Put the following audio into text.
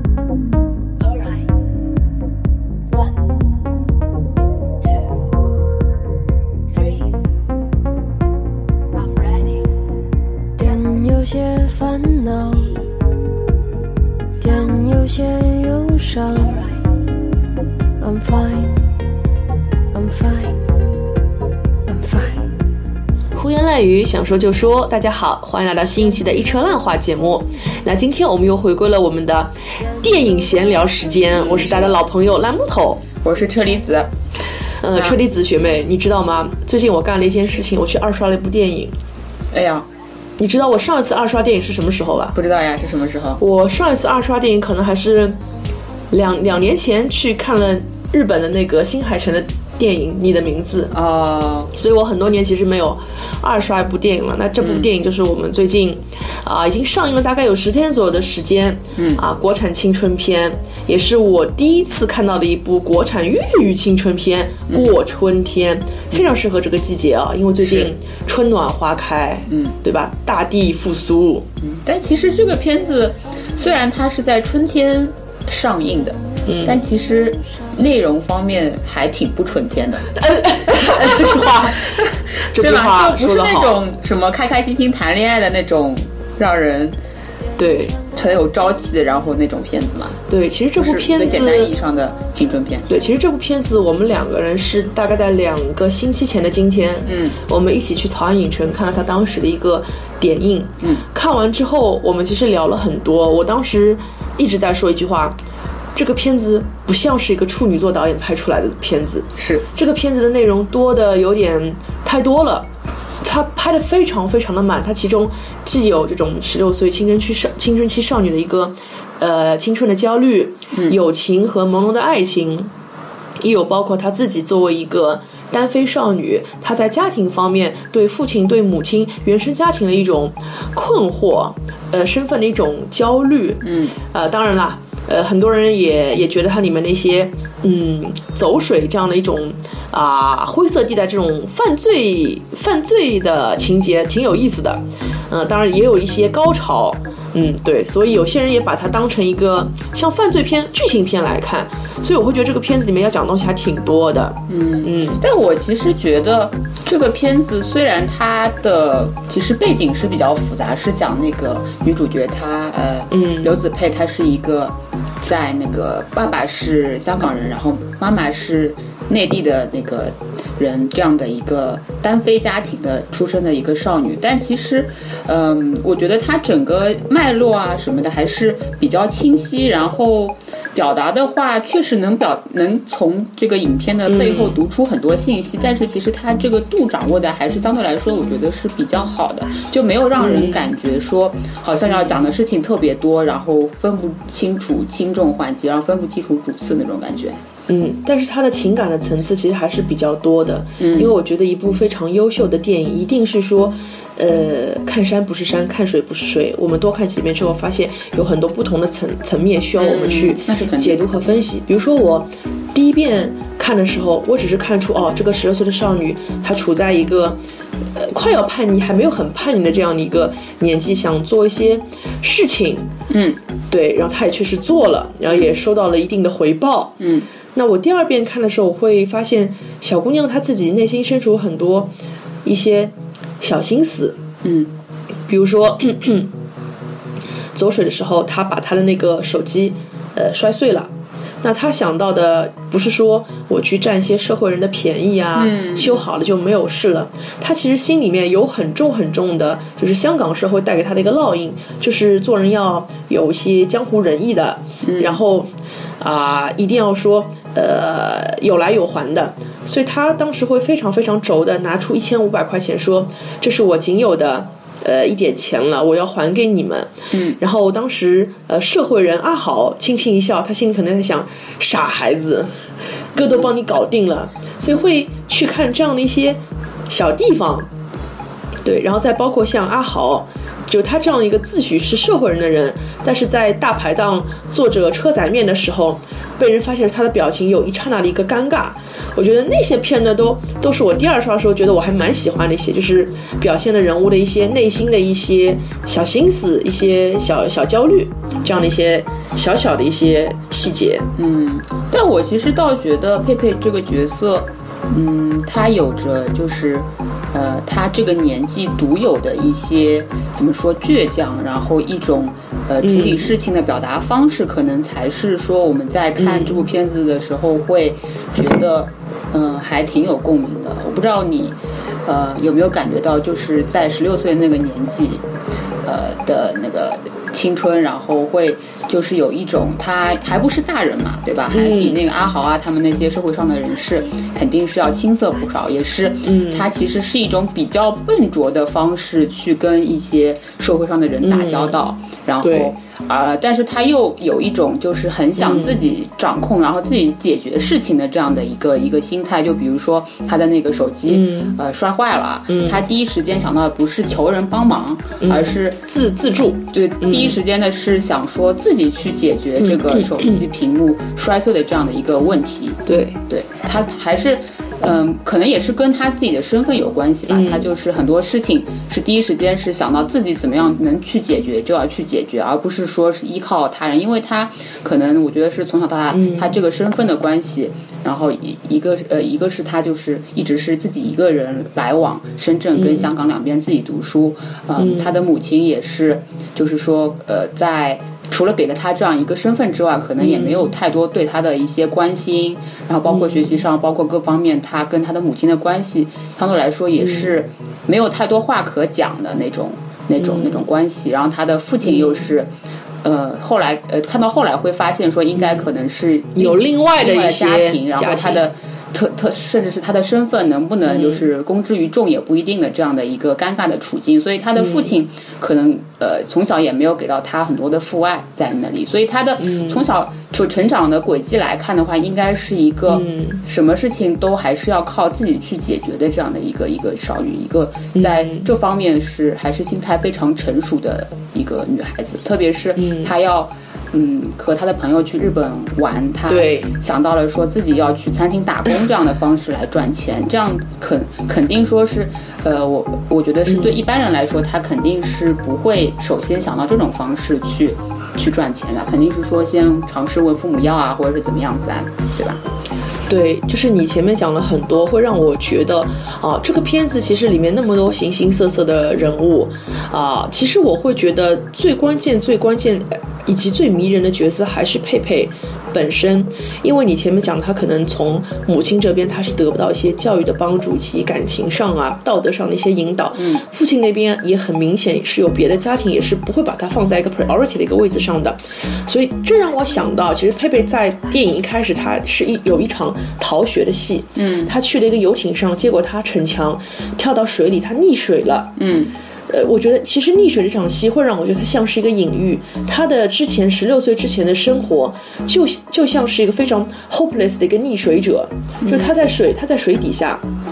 上。I'm fine, I'm fine, I'm fine. 胡言乱语，想说就说。大家好，欢迎来到新一期的《一车烂话》节目。那今天我们又回归了我们的电影闲聊时间，我是大家老朋友烂木头。我是车厘子，呃，车厘子学妹，你知道吗？最近我干了一件事情，我去二刷了一部电影。哎呀，你知道我上一次二刷电影是什么时候吧？不知道呀，是什么时候？我上一次二刷电影可能还是两两年前去看了日本的那个新海诚的电影《你的名字》，哦，所以我很多年其实没有二刷一部电影了。那这嗯部电影就是我们最近啊、已经上映了大概有十天左右的时间，嗯啊，国产青春片，也是我第一次看到的一部国产粤语青春片《嗯过春天》，非常适合这个季节啊，因为最近是春暖花开，嗯，对吧？大地复苏， 但其实这个片子虽然它是在春天上映的，嗯，但其实内容方面还挺不纯天的，这句话，这对句吧？话就不说是得那好，种什么开开心心谈恋爱的那种让人对很有朝气的，然后那种片子嘛，对，其实这部就是片最子简。单意义上的青春片。对，其实这部片子我们两个人是大概在两个星期前的今天，嗯，我们一起去曹安影城看了他当时的一个点映，嗯，看完之后我们其实聊了很多，我当时一直在说一句话，这个片子不像是一个处女座导演拍出来的片子，是，这个片子的内容多的有点太多了。他拍的非常非常的满，他其中既有这种十六岁青春期少青春期少女的一个，呃，青春的焦虑、友情和朦胧的爱情，也有包括她自己作为一个单飞少女，她在家庭方面对父亲、对母亲、原生家庭的一种困惑，呃，身份的一种焦虑。嗯，呃，当然啦，呃，很多人也也觉得它里面的一些嗯走水这样的一种啊、灰色地带这种犯罪犯罪的情节挺有意思的。嗯、当然也有一些高潮。嗯，对，所以有些人也把它当成一个像犯罪片、剧情片来看，所以我会觉得这个片子里面要讲的东西还挺多的。嗯嗯，但我其实觉得这个片子虽然它的其实背景是比较复杂，是讲那个女主角她呃，嗯刘子佩她是一个在那个爸爸是香港人，然后妈妈是内地的那个人这样的一个单非家庭的出身的一个少女，但其实嗯、我觉得她整个脉络啊什么的还是比较清晰，然后。表达的话，确实能表能从这个影片的背后读出很多信息，但是其实它这个度掌握的还是相对来说，我觉得是比较好的，就没有让人感觉说好像要讲的事情特别多，然后分不清楚轻重缓急，然后分不清楚主次那种感觉。嗯，但是他的情感的层次其实还是比较多的，嗯因为我觉得一部非常优秀的电影一定是说，呃，看山不是山，看水不是水，我们多看几遍之后，发现有很多不同的层层面需要我们去嗯那是肯定解读和分析。比如说我第一遍看的时候，我只是看出哦，这个十六岁的少女她处在一个呃快要叛逆，还没有很叛逆的这样的一个年纪，想做一些事情，嗯，对，然后她也确实做了，然后也收到了一定的回报，嗯。那我第二遍看的时候，我会发现小姑娘她自己内心深处有很多一些小心思，嗯，比如说走水的时候，她把她的那个手机呃摔碎了。那她想到的不是说我去占一些社会人的便宜啊，修好了就没有事了。她其实心里面有很重很重的，就是香港社会带给她的一个烙印，就是做人要有一些江湖仁义的，然后啊、一定要说呃有来有还的。所以他当时会非常非常轴的拿出一千五百块钱说：“这是我仅有的。”呃，一点钱了，我要还给你们。嗯，然后当时呃，社会人阿豪轻轻一笑，他心里可能在想，傻孩子，哥都帮你搞定了，所以会去看这样的一些小地方，对，然后再包括像阿豪，就他这样一个自诩是社会人的人，但是在大排档做着车载面的时候，被人发现他的表情有一刹那的一个尴尬。我觉得那些片段都都是我第二刷的时候觉得我还蛮喜欢的一些，就是表现了人物的一些内心的一些小心思、一些小小焦虑这样的一些小小的一些细节。但我其实倒觉得佩佩这个角色，嗯，她有着就是呃，他这个年纪独有的一些怎么说倔强，然后一种呃处理事情的表达方式，可能才是说我们在看这部片子的时候会觉得，嗯、还挺有共鸣的。我不知道你呃有没有感觉到，就是在十六岁那个年纪，呃的那个青春，然后会就是有一种他还不是大人嘛，对吧？还比那个阿豪啊他们那些社会上的人士肯定是要青涩不少，也是，嗯，他其实是一种比较笨拙的方式去跟一些社会上的人打交道，然后对呃，但是他又有一种就是很想自己掌控，然后自己解决事情的这样的一个一个心态。就比如说他的那个手机、呃摔坏了，他第一时间想到的不是求人帮忙，而是自自助，对，第一时间呢是想说自己去解决这个手机屏幕摔碎的这样的一个问题。对，对他还是，嗯，可能也是跟他自己的身份有关系吧。他就是很多事情是第一时间是想到自己怎么样能去解决就要去解决，而不是说是依靠他人，因为他可能我觉得是从小到大、他这个身份的关系，然后一一个呃一个是他就是一直是自己一个人来往深圳跟香港两边自己读书，嗯，他的母亲也是就是说呃在。除了给了他这样一个身份之外，可能也没有太多对他的一些关心，然后包括学习上，包括各方面，他跟他的母亲的关系，相对来说也是没有太多话可讲的那种、那种、那种关系。然后他的父亲又是，呃，后来呃，看到后来会发现说，应该可能是有另外的另外一的些家庭，然后家他庭的特特甚至是他的身份能不能就是嗯公之于众也不一定的这样的一个尴尬的处境，所以他的父嗯亲可能呃从小也没有给到他很多的父爱在那里，所以他的嗯从小就成长的轨迹来看的话，应该是一个嗯什么事情都还是要靠自己去解决的这样的一个一个少女，一个在这方面是还是心态非常成熟的一个女孩子，特别是她要。嗯，和她的朋友去日本玩，她对想到了说自己要去餐厅打工这样的方式来赚钱，这样肯肯定说是，呃，我我觉得是对一般人来说，他肯定是不会首先想到这种方式去去赚钱的，肯定是说先尝试问父母要啊，或者是怎么样子啊，对吧？对，就是你前面讲了很多，会让我觉得啊，这个片子其实里面那么多形形色色的人物啊，其实我会觉得最关键、最关键呃以及最迷人的角色还是佩佩本身，因为你前面讲她可能从母亲这边她是得不到一些教育的帮助以及感情上啊、道德上的一些引导，嗯，父亲那边也很明显是有别的家庭，也是不会把她放在一个 priority 的一个位置上的，所以这让我想到，其实佩佩在电影一开始，她是一有一场逃学的戏，嗯，她去了一个游艇上，结果她逞强，跳到水里，她溺水了，嗯，呃，我觉得其实溺水这场戏会让我觉得它像是一个隐喻，她的之前十六岁之前的生活就就像是一个非常 hopeless 的一个溺水者，就是她在水，她在水底下